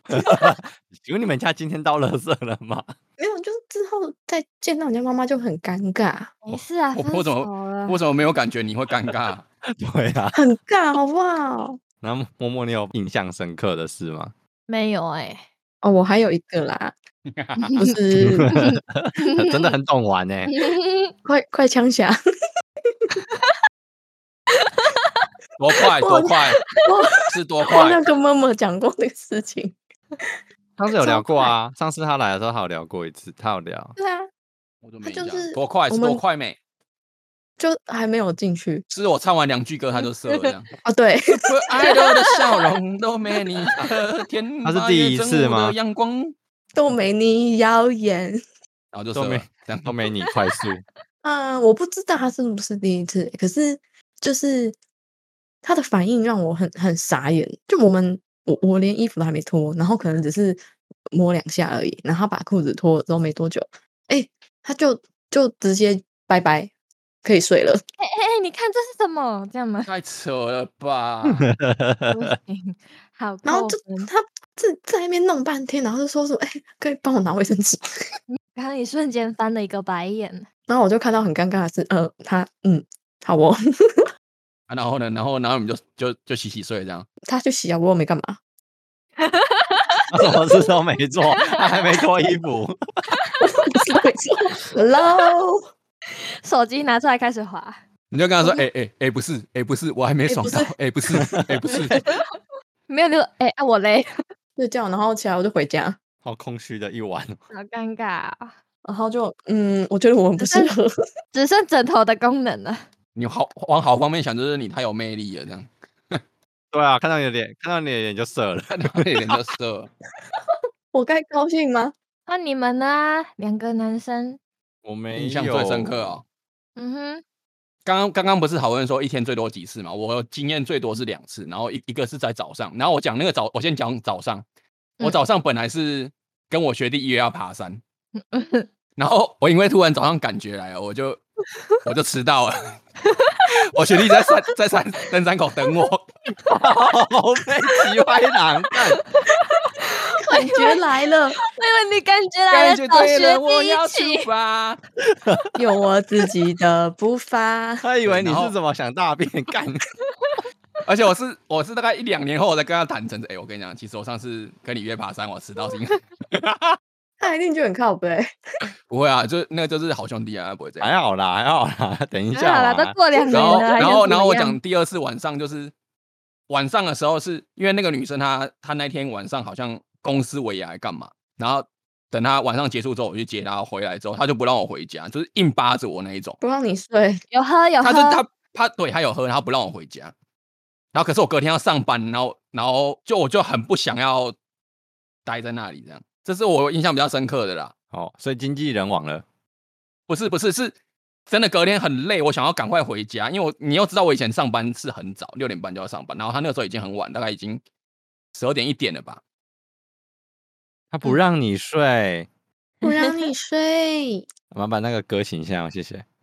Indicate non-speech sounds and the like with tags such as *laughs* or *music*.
请问你们家今天到垃圾了吗？ *laughs* 没有，就是之后再见到人家妈妈就很尴尬，没事啊，我分我怎么手了为。什么没有感觉你会尴尬、对啊，很尬，好不好？ *laughs* 然后默默，你有印象深刻的事吗？没有哎、 *laughs* 哦，我还有一个 *laughs* 啦，就是 *laughs* 嗯 *laughs* 真的很懂玩呢、欸哎快快枪 *laughs* 侠，多快多快我是多我那快？跟妈妈讲过这个事情。上次有聊超过快啊，上次他来的时候他有聊过一次，他有聊。对啊，我都没他就印象是多快是我们多快没？就还没有进去是我唱完两句歌他就射了这样。啊。对， *laughs* 可爱的笑容都没你的甜。他是八第月一正次午的吗阳光，都没你耀眼。然后就都射没了这 *laughs* 样？都没你 *laughs* 快速，嗯，我不知道他是不是第一次，可是就是他的反应让我很很傻眼。就我们，我我连衣服都还没脱，然后可能只是摸两下而已，然后把裤子脱了之后没多久，哎、他就就直接拜拜，可以睡了。哎哎哎，你看这是什么？这样吗太扯了吧！不行，好然后扣就分他自在那边弄半天，然后就说说，哎、可以帮我拿卫生纸。 *laughs* 刚刚你瞬间翻了一个白眼，然后我就看到很尴尬的是，呃，他嗯，好哦， *laughs* 啊然后呢，然后然后你们就就就洗洗睡这样。他去洗啊，我又没干嘛， *laughs* 他什么事都没做，他还没脱衣服。 *laughs* 不是没错，hello。手机拿出来开始滑。你就跟他说：“哎哎哎，不是，哎、不是，我还没哎爽不到，哎、不是，哎、不是。 *laughs* 没有就哎、啊我嘞，睡觉，然后起来我就回家，好空虚的一晚，哦好尴尬啊、然后就嗯，我觉得我们不适但合， *laughs* 只剩枕头的功能了。你好，往好方面想，就是你太有魅力了，这样对啊，看到你的脸，看到你的脸就射了。看到你人就射 *laughs* 了。我该高兴吗？那你们呢？两个男生，我没印象最深刻哦。嗯哼，刚刚刚刚不是讨论说一天最多几次嘛？我经验最多是两次，然后一一个是在早上，然后我讲那个早，我先讲早上。我嗯早上本来是跟我学弟约要爬山，嗯然后我因为突然早上感觉来了，我就我就迟到了。 *laughs* 我学弟在山在山登山口等 *laughs* 我， *laughs* 好被急歪狼干， *laughs* 感觉来了，因为你感觉来感了，觉找对学了，我弟要一出起，发。有我自己的步伐。他以为你然后是怎么想大便 *laughs* 干。而且我是我是大概一两年后我才跟他坦诚，哎、我跟你讲，其实我上次跟你约爬山，我迟到是因为 *laughs* *laughs* 他一定就很靠背，不会啊，就是那个就是好兄弟啊，不会这样。还好啦，还好啦， *laughs* 等一还好下啦，啦都。过两年然后了，还然想后怎然么后我样讲第二次晚上就是晚上的时候是，因为那个女生她她那天晚上好像公司尾牙还干嘛，然后等她晚上结束之后我去接她回来之后，她就不让我回家，就是硬扒着我那一种。不让你睡，有喝有他喝，就他他对他有喝，然后不让我回家。然后可是我隔天要上班，然后然后就我就很不想要待在那里这样，这是我印象比较深刻的啦。哦，所以经纪人网了，不是不是是真的隔天很累，我想要赶快回家，因为我你又知道我以前上班是很早，六点半就要上班，然后他那个时候已经很晚，大概已经十二点一点了吧。他嗯不让你睡， *laughs* 不让你睡。麻烦那个歌请一下，谢谢。